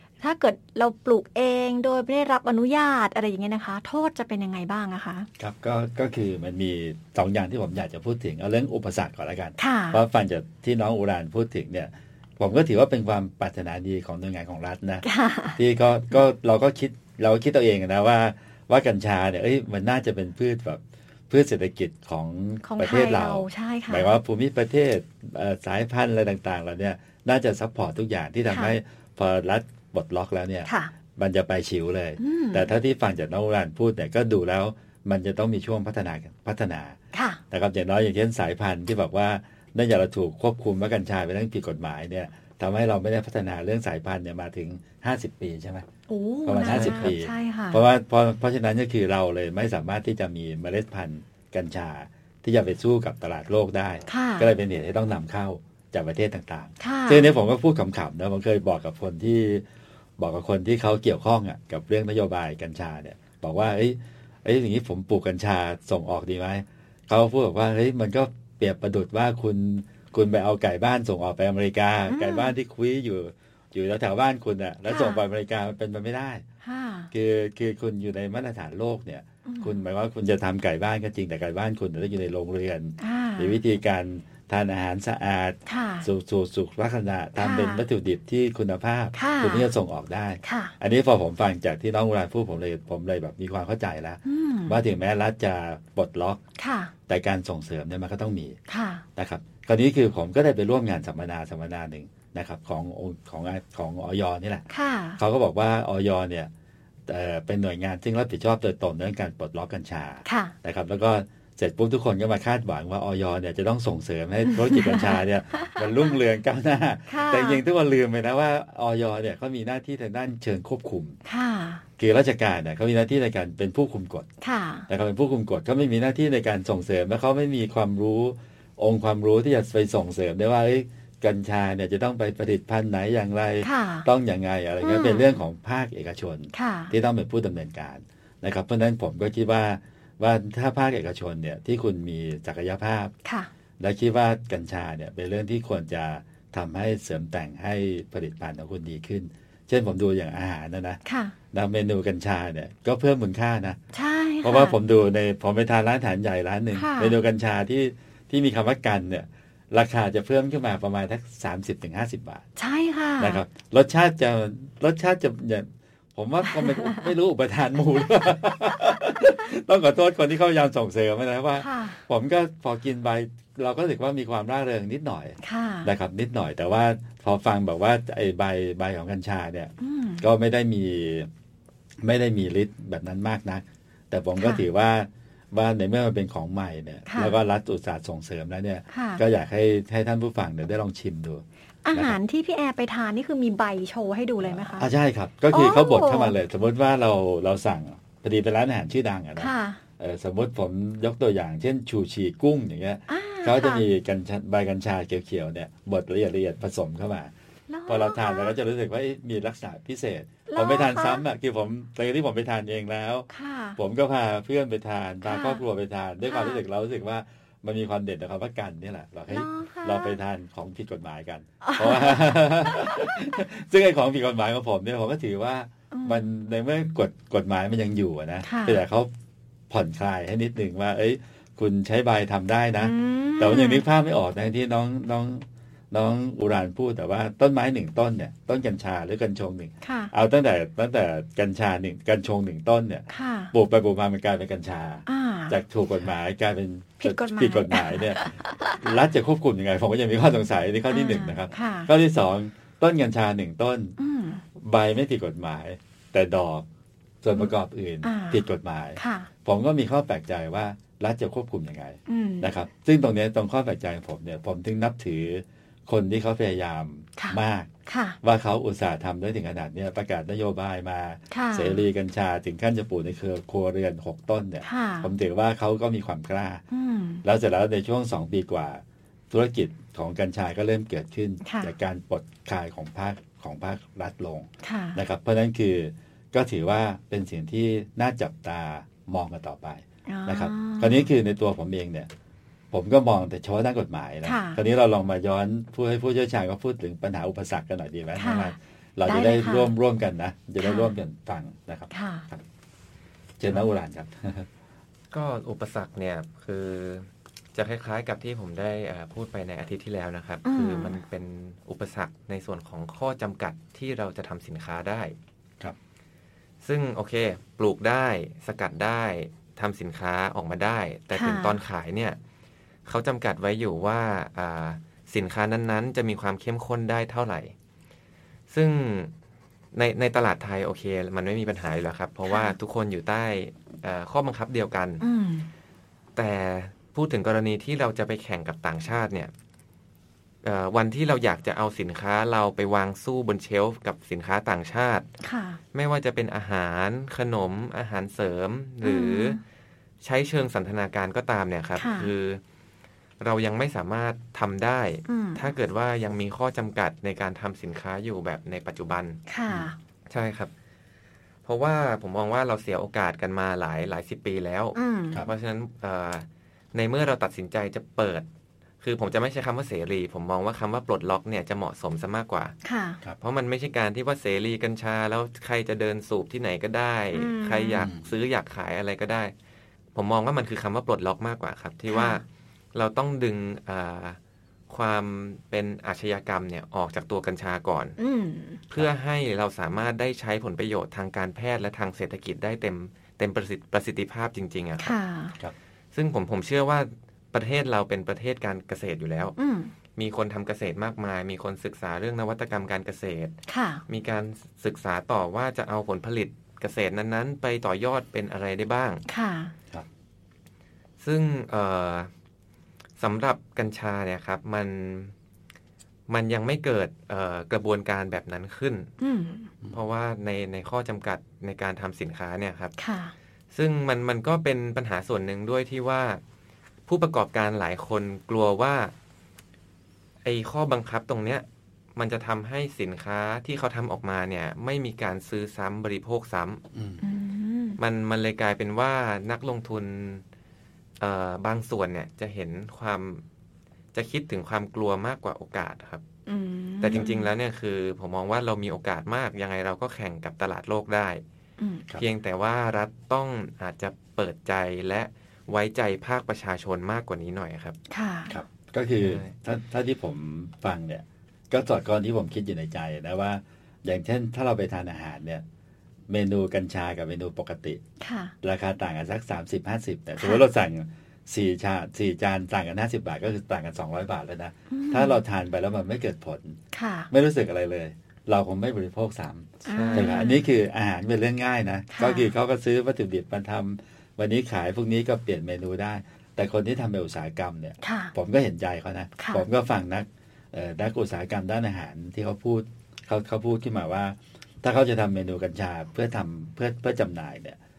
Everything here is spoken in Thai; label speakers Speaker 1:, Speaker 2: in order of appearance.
Speaker 1: ถ้าเกิดเราปลูกเองโดยไม่ได้รับอนุญาตอะไรอย่างเงี้ยนะคะ โทษจะเป็นยังไงบ้างอะคะ
Speaker 2: ครับก็ก็คือมันมีสองอย่างที่ผมอยากจะพูดถึงเอาเรื่องอุปสรรคก่อนละกัน
Speaker 1: ค่ะ
Speaker 2: เพราะฟังจากที่น้องอุรานพูดถึงเนี่ยผมก็ถือว่าเป็นความปรารถนาดีของหน่วยงานของรัฐนะ
Speaker 1: ค่ะ
Speaker 2: ที่ก็ก็เราก็คิดเราก็คิดตัวเองนะว่าว่ากัญชาเนี่ยเอ้ยมันน่าจะเป็นพืชแบบพืชเศรษฐกิจของ
Speaker 1: ของ
Speaker 2: ประ
Speaker 1: ไท
Speaker 2: เท
Speaker 1: ย
Speaker 2: ศ
Speaker 1: เรา
Speaker 2: เรา
Speaker 1: ใช่ค่ะ
Speaker 2: หมายความว่าภูมิประเทศเอ่อสายพันธุ์อะไรต่างๆเราเนี่ยน่าจะซัพพอร์ตทุกอย่างที่ทำ
Speaker 1: ค่ะ
Speaker 2: ให้พอรัฐบดล็อกแล้วเนี่ย
Speaker 1: ค่ะ
Speaker 2: มันจะไปชิวเลย
Speaker 1: อืม
Speaker 2: แต่ถ้าที่ฟังจากน้องอุรานพูดเนี่ยก็ดูแล้วมันจะต้องมีช่วงพัฒนาพัฒนา
Speaker 1: ค่ะ
Speaker 2: นะครับอย่างน้อยอย่างเช่นสายพันธุ์ที่บอกว่าเนื่องจากเราถูกควบคุมว่ากัญชาเป็นเรื่องผิดกฎหมายเนี่ยทำให้เราไม่ได้พัฒนาเรื่องสายพันธุ์เนี่ยมาถึง 50 ปีใช่ไหม
Speaker 1: โอ้
Speaker 2: ประมาณ
Speaker 1: นน
Speaker 2: ห้าสิบปี
Speaker 1: ใช่ค่ะ
Speaker 2: เพราะว่าเพราะเพราะฉะนั้นก็คือเราเลยไม่สามารถที่จะมีเมล็ดพันธุ์กัญชา ที่จะไปสู้กับตลาดโลกได้
Speaker 1: ค่ะ
Speaker 2: ก็เลยเป็นเหตุที่ต้องนำเข้าจากประเทศต่าง
Speaker 1: ค่ะ
Speaker 2: ๆซึ่งในผมก็พูดขำๆนะผมเคยบอกกับคนที่บอกกับคนที่เขาเกี่ยวข้องอ่ะกับเรื่องนโยบายกัญชาเนี่ยบอกว่าเอ้ยเอ้ยอย่างนี้ผมปลูกกัญชาส่งออกดีไหมเขาพูดบอกว่าเฮ้ยมันก็เปรียบประดุดว่าคุณคุณไปเอาไก่บ้านส่งออกไปอเมริกา
Speaker 1: อืม
Speaker 2: ไก่บ้านที่คุยอยู่อยู่แถวๆบ้านคุณอ่ะแล้ว
Speaker 1: ค่ะ
Speaker 2: ส่งไปอเมริกามันเป็นไปไม่ได้
Speaker 1: ค่ะ
Speaker 2: คือคือคุณอยู่ในมาตรฐานโลกเนี่ย
Speaker 1: อืม
Speaker 2: คุณหมายว่าคุณจะทำไก่บ้านก็จริงแต่ไก่บ้านคุณต้องอยู่ในโรงเรือน
Speaker 1: อ่า
Speaker 2: มีวิธีการทานอาหารสะอาด
Speaker 1: ค่ะ
Speaker 2: สู่สู่สุขลักษณะทำเป็น
Speaker 1: ค่ะ
Speaker 2: วัตถุดิบที่คุณภาพ
Speaker 1: ค่ะ
Speaker 2: คุณที่จะส่งออกได้
Speaker 1: ค่ะ
Speaker 2: อันนี้พอผมฟังจากที่น้องวรานพูดผมเลยผมเลยแบบมีความเข้าใจแล้ว
Speaker 1: อืม
Speaker 2: ว่าถึงแม้รัฐจะปลดล็อก
Speaker 1: ค่ะ
Speaker 2: แต่การส่งเสริมเนี่ยมันก็ต้องมี
Speaker 1: ค่ะ
Speaker 2: นะครับคราวนี้คือผมก็ได้ไปร่วมงานสัมมนาสัมมนาหนึ่งนะครับขององค์ของของอยนี่แหละ
Speaker 1: ค่ะ
Speaker 2: เขาก็บอกว่าออยเนี่ยเอ่อเป็นหน่วยงานซึ่งรับผิดชอบโดยตรงเรื่องการปลดล็อกกัญชา
Speaker 1: ค่ะ
Speaker 2: นะครับแล้วก็เสร็จปุ๊บทุกคนก็มาคาดหวังว่าออยเนี่ยจะต้องส่งเสริม ให้ธุรกิจกัญชาเนี่ย มันรุ่งเรืองก้าวหน้า
Speaker 1: ค่ะ
Speaker 2: แต่จริงๆทุกคนลืมไปนะว่าออยเนี่ยเขามีหน้าที่ทางด้านเชิงควบคุม
Speaker 1: ค่ะ
Speaker 2: คือราชการเนี่ยเขามีหน้าที่ในการเป็นผู้คุมกฎ
Speaker 1: ค่ะ
Speaker 2: แต่เขาเป็นผู้คุมกฎเขาไม่มีหน้าที่ในการส่งเสริมและเขาไม่มีความรู้องค์ความรู้ที่จะไปส่งเสริมได้ว่าเอ้ยกัญชาเนี่ยจะต้องไปผลิตพันธุ์ไหนอย่างไร
Speaker 1: ค่ะ
Speaker 2: ต้องอย่างไงอะไร
Speaker 1: อื
Speaker 2: ก็
Speaker 1: ม
Speaker 2: เป็นเรื่องของภาคเอกชน
Speaker 1: ค่ะ
Speaker 2: ที่ต้องเป็นผู้ดำเนินการนะครับ เพราะฉะนั้นผมก็คิดว่าว่าถ้าภาคเอกชนเนี่ยที่คุณมีศักยภาพ
Speaker 1: ค่ะ
Speaker 2: และคิดว่ากัญชาเนี่ยเป็นเรื่องที่ควรจะทำให้เสริมแต่งให้ผลิตภัณฑ์ของคุณดีขึ้น เช่นผมดูอย่างอาหารนะนะ
Speaker 1: ค่ะ
Speaker 2: นะเมนูกัญชาเนี่ยก็เพิ่มมูลค่านะ
Speaker 1: ใช่
Speaker 2: เพราะว่าผมดูในผมไปทานร้านอาหารใหญ่ร้านหนึ่ง
Speaker 1: ค่ะ
Speaker 2: เมนูกัญชาที่ที่มีคำว่ากันเนี่ย ราคาจะเพิ่มขึ้นมาประมาณทักสามสิบถึงห้าสิบาท
Speaker 1: ใช่ค่ะ
Speaker 2: นะครับรสชาติจะรสชาติจะอย่างผมว่าก็ไม่ ไม่รู้อุปทานหมูหรือเปล่า ต้องขอโทษคนที่เขาพยายามส่งเสริมนะว่า
Speaker 1: ค่ะ
Speaker 2: ผมก็พอกินไปเราก็รู้สึกว่ามีความร่าเริงนิดหน่อย
Speaker 1: ค่ะ
Speaker 2: นะครับ นิดหน่อย แต่ว่าพอฟังแบบว่าไอ้ใบใบของกัญชาเนี่ย
Speaker 1: อืม
Speaker 2: ก็ไม่ได้มีไม่ได้มีฤทธิ์แบบนั้นมากนะ แต่ผมก็
Speaker 1: ค่ะ
Speaker 2: ถือว่าว่าในเมื่อมันเป็นของใหม่เนี่ย
Speaker 1: ค่ะ
Speaker 2: แล้วก็รัฐอุตสาห์ส่งเสริมแล้วเนี่ย
Speaker 1: ค่ะ
Speaker 2: ก็อยากให้ให้ท่านผู้ฟังเนี่ยได้ลองชิมดู
Speaker 1: อาหารที่พี่แอร์ไปทานนี่คือมีใบโชว์ให้ดูเลยไหมคะ
Speaker 2: อ่าใช่ครับ ก็คืออ
Speaker 1: อ
Speaker 2: เขาบดเข้ามาเลย สมมติว่าเราเราสั่งพอดีเป็นร้านอาหารชื่อดังอะนะ
Speaker 1: ค่ะ
Speaker 2: เอ่อสมมติผมยกตัวอย่าง เช่นชูชีกุ้งอย่างเงี้ย
Speaker 1: อ่
Speaker 2: เขาจะ
Speaker 1: ค่
Speaker 2: มีกัญชาใบกัญชาเขียวๆเนี่ยบดละเอียดละเอียดผสมเข้ามา
Speaker 1: แล้ว
Speaker 2: พอเราทานแล้วก็จะรู้สึกว่าเอ๊ะมีลักษณะพิเศษ
Speaker 1: เหร
Speaker 2: ผ
Speaker 1: อ
Speaker 2: มไปทาน
Speaker 1: คะ
Speaker 2: ซ้ำอ่ะคือผมแต่ที่ผมไปทานเองแล้ว
Speaker 1: ค่ะ
Speaker 2: ผมก็พาเพื่อนไปทานพา
Speaker 1: ค่ะ
Speaker 2: ครอบครัวไปทาน ด้วยความ
Speaker 1: ค่ะ
Speaker 2: รู้สึกเรารู้สึกว่ามันมีความเด่นในความว่ากันนี่แหละเราให้
Speaker 1: หอคะ
Speaker 2: เราไปทานของผิดกฎหมายกัน เพราะว่า ซึ่งไอ้ของผิดกฎหมายของผมเนี่ยผมก็ถือว่า
Speaker 1: อื
Speaker 2: มันในเมื่อกฎกฎหมายมันยังอยู่อะนะ
Speaker 1: ค่ะ
Speaker 2: แต่เขาผ่อนคลายให้นิดนึงว่า เอ้ย คุณใช้ใบทำได้นะ
Speaker 1: อืม
Speaker 2: แต่ว่ายังนึกภาพไม่ออกนะที่น้องน้องน้องอุรานพูดแต่ว่าต้นไม้หนึ่งต้นเนี่ยต้นกัญชาหรือกัญชงหนึ่ง
Speaker 1: ค่ะ
Speaker 2: เอาตั้งแต่ตั้งแต่กัญชาหนึ่งกัญชงหนึ่งต้นเนี่ย
Speaker 1: ค่ะ
Speaker 2: ปลูกไปปลูกมามันกลายเป็นกัญชา
Speaker 1: อ่า
Speaker 2: จากถูกกฎหมายกลายเป็น
Speaker 1: ผิดกฎหมาย
Speaker 2: ผิดกฎหมายเนี่ย รัฐจะควบคุมยังไงผมก็ยังมีข้อสงสัยในข้อที่หนึ่ง
Speaker 1: อ่า
Speaker 2: นะครับ
Speaker 1: ค่ะ
Speaker 2: ข้อที่สองต้นกัญชาหนึ่งต้น
Speaker 1: อืม
Speaker 2: ใบไม่ผิดกฎหมาย แต่ดอกส่วนประกอบอื่น
Speaker 1: อ่า
Speaker 2: ผิดกฎหมาย
Speaker 1: ค่ะ
Speaker 2: ผมก็มีข้อแปลกใจว่ารัฐจะควบคุมยังไง
Speaker 1: อืม
Speaker 2: นะครับ ซึ่งตรงเนี้ยตรงข้อแปลกใจของผมเนี่ยผมถึงนับถือคนที่เขาพยายาม
Speaker 1: ค่ะ
Speaker 2: มาก
Speaker 1: ค่ะ
Speaker 2: ว่าเขาอุตสาห์ทำได้ถึงขนาดเนี้ยประกาศนโยบายมา
Speaker 1: ค่ะ
Speaker 2: เสรีกัญชาถึงขั้นจะปลูกในเครือครัวเรือน 6 ต้นเนี่ย
Speaker 1: ค่ะ
Speaker 2: ผมถือว่าเขาก็มีความกล้า
Speaker 1: อืม
Speaker 2: แล้วเสร็จแล้วในช่วง 2 ปีกว่า ธุรกิจของกัญชาก็เริ่มเกิดขึ้น
Speaker 1: ค่ะ
Speaker 2: จากการปลดคลายของภาคของภาครัฐลง
Speaker 1: ค่ะ
Speaker 2: นะครับ เพราะฉะนั้นคือก็ถือว่าเป็นสิ่งที่น่าจับตามองกันต่อไปนะครับ คราวนี้คือในตัวผมเองเนี่ย ผมก็มองแต่เฉพาะด้านกฎหมายนะ
Speaker 1: ค่ะ
Speaker 2: คราวนี้เราลองมาย้อนผู้ให้ผู้เชี่ยวชาญก็พูดถึงปัญหาอุปสรรคกันหน่อยดีไหม
Speaker 1: ค่ะ
Speaker 2: ว่าเราจะ
Speaker 1: ได้
Speaker 2: ได้
Speaker 1: เลยค่ะ
Speaker 2: ร่วมร่วมกันนะ จะได้
Speaker 1: ค่ะ
Speaker 2: ร่วมกันฟังนะครับ
Speaker 1: ค่ะ
Speaker 2: เชิญนะอุรานครับ
Speaker 3: ก็อุปสรรคเนี่ยคือจะคล้ายๆกับที่ผมได้เอ่อพูดไปในอาทิตย์ที่แล้วนะครับ
Speaker 1: อืม
Speaker 3: คือมันเป็นอุปสรรคในส่วนของข้อจำกัดที่เราจะทำสินค้าได้
Speaker 2: ครับ
Speaker 3: ซึ่งโอเค ปลูกได้สกัดได้ทำสินค้าออกมาได้ แต่ถึงตอนขายเนี่ยเขาจำกัดไว้อยู่ว่าอ่าสินค้านั้นๆ จะมีความเข้มข้นได้เท่าไหร่ ซึ่งในในตลาดไทยโอเค มันไม่มีปัญหาอยู่แล้วครับ เพราะว่าทุกคนอยู่ใต้เอ่อข้อบังคับเดียวกัน
Speaker 1: อืม
Speaker 3: แต่พูดถึงกรณีที่เราจะไปแข่งกับต่างชาติเนี่ยเอ่อวันที่เราอยากจะเอาสินค้าเราไปวางสู้บนเชลฟ์กับสินค้าต่างชาติ
Speaker 1: ค่ะ
Speaker 3: ไม่ว่าจะเป็นอาหารขนมอาหารเสริม หรืออใช้เชิงสันทนาการก็ตามเนี่ยครับ
Speaker 1: ค่ะ
Speaker 3: อเรายังไม่สามารถทำได้
Speaker 1: อืม
Speaker 3: ถ้าเกิดว่ายังมีข้อจำกัดในการทำสินค้าอยู่แบบในปัจจุบัน
Speaker 1: ค่ะ
Speaker 3: ใช่ครับ เพราะว่าผมมองว่าเราเสียโอกาสกันมาหลายหลายสิบปีแล้ว
Speaker 1: อืม
Speaker 2: ครับ
Speaker 3: เพราะฉะนั้นเอ่อในเมื่อเราตัดสินใจจะเปิด คือผมจะไม่ใช้คำว่าเสรี ผมมองว่าคำว่าปลดล็อกเนี่ยจะเหมาะสมซะมากกว่า
Speaker 1: ค่ะ
Speaker 3: เพราะมันไม่ใช่การที่ว่าเสรีกัญชา แล้วใครจะเดินสูบที่ไหนก็ได้
Speaker 1: อืม
Speaker 3: ใครอยากซื้ออยากขายอะไรก็ได้ ผมมองว่ามันคือคำว่าปลดล็อกมากกว่าครับ ที่ว่า
Speaker 1: ค่ะ
Speaker 3: เราต้องดึงเอ่อความเป็นอาชญากรรมเนี่ยออกจากตัวกัญชาก่อน
Speaker 1: อืม
Speaker 3: เพื่อให้เราสามารถได้ใช้ผลประโยชน์ทางการแพทย์และทางเศรษฐกิจได้เต็มเต็มประสิทธิประสิทธิภาพจริงๆอะครับ
Speaker 1: ค่ะ
Speaker 3: ซึ่งผมผมเชื่อว่าประเทศเราเป็นประเทศการเกษตรอยู่แล้ว
Speaker 1: อืม
Speaker 3: มีคนทำเกษตรมากมาย มีคนศึกษาเรื่องนวัตกรรมการเกษตร
Speaker 1: ค่ะ
Speaker 3: มีการศึกษาต่อว่าจะเอาผลผลิตเกษตรนั้นๆ ไปต่อยอดเป็นอะไรได้บ้าง
Speaker 1: ค่ะ
Speaker 3: ซึ่งเอ่อสำหรับกัญชาเนี่ยครับมันมันยังไม่เกิดเอ่อกระบวนการแบบนั้นขึ้น
Speaker 1: อืม
Speaker 3: เพราะว่าในในข้อจำกัดในการทำสินค้าเนี่ยครับ
Speaker 1: ค่ะ
Speaker 3: ซึ่งมันมันก็เป็นปัญหาส่วนหนึ่งด้วยที่ว่า ผู้ประกอบการหลายคนกลัวว่าไอ้ข้อบังคับตรงเนี้ย มันจะทำให้สินค้าที่เขาทำออกมาเนี่ย ไม่มีการซื้อซ้ำบริโภคซ้
Speaker 2: อืม
Speaker 1: อืม
Speaker 3: ำมันมันเลยกลายเป็นว่านักลงทุนเอ่อบางส่วนเนี่ยจะเห็นความจะคิดถึงความกลัวมากกว่าโอกาสครับ
Speaker 1: อืม
Speaker 3: แต่จริง ๆ แล้วเนี่ยคือผมมองว่าเรามีโอกาสมากยังไงเราก็แข่งกับตลาดโลกได้
Speaker 1: อืม
Speaker 2: ครับ
Speaker 3: เพียงแต่ว่ารัฐต้องอาจจะเปิดใจและไว้ใจภาคประชาชนมากกว่านี้หน่อยครับ
Speaker 1: ค่ะ
Speaker 2: ครับ ก็คือ
Speaker 3: ใช่
Speaker 2: ถ้าถ้าที่ผมฟังเนี่ย ก็สอดคล้องที่ผมคิดอยู่ในใจนะว่า อย่างเช่นถ้าเราไปทานอาหารเนี่ย เมนูกัญชากับเมนูปกติ
Speaker 1: ค่ะ
Speaker 2: ราคาต่างกันสัก 30 50แต่
Speaker 1: ค่ะ
Speaker 2: สมมติเราสั่งสี่ชาสี่จานต่างกัน 50 บาท ก็คือต่างกัน 200 บาทแล้วนะ
Speaker 1: อืม
Speaker 2: ถ้าเราทานไปแล้วมันไม่เกิดผล
Speaker 1: ค่ะ
Speaker 2: ไม่รู้สึกอะไรเลย เราคงไม่บริโภคซ้
Speaker 3: ใช่
Speaker 2: ำใช่ไหมอันนี้คืออาหารเป็นเรื่องง่ายนะ
Speaker 1: ค่ะ
Speaker 2: ก็คือเขาก็ซื้อวัตถุดิบมาทำวันนี้ขายพรุ่งนี้ก็เปลี่ยนเมนูได้ แต่คนที่ทำเป็นอุตสาหกรรมเนี่ย
Speaker 1: ค่ะ
Speaker 2: ผมก็เห็นใจเขานะ
Speaker 1: ค่ะ
Speaker 2: ผมก็ฟังนักเอ่อนักอุตสาหกรรมด้านอาหารที่เขาพูดเขาเขาพูดขึ้นมาว่า ถ้าเขาจะทำเมนูกัญชาเพื่อทำเพื่อเพื่อจำหน่ายเนี่ย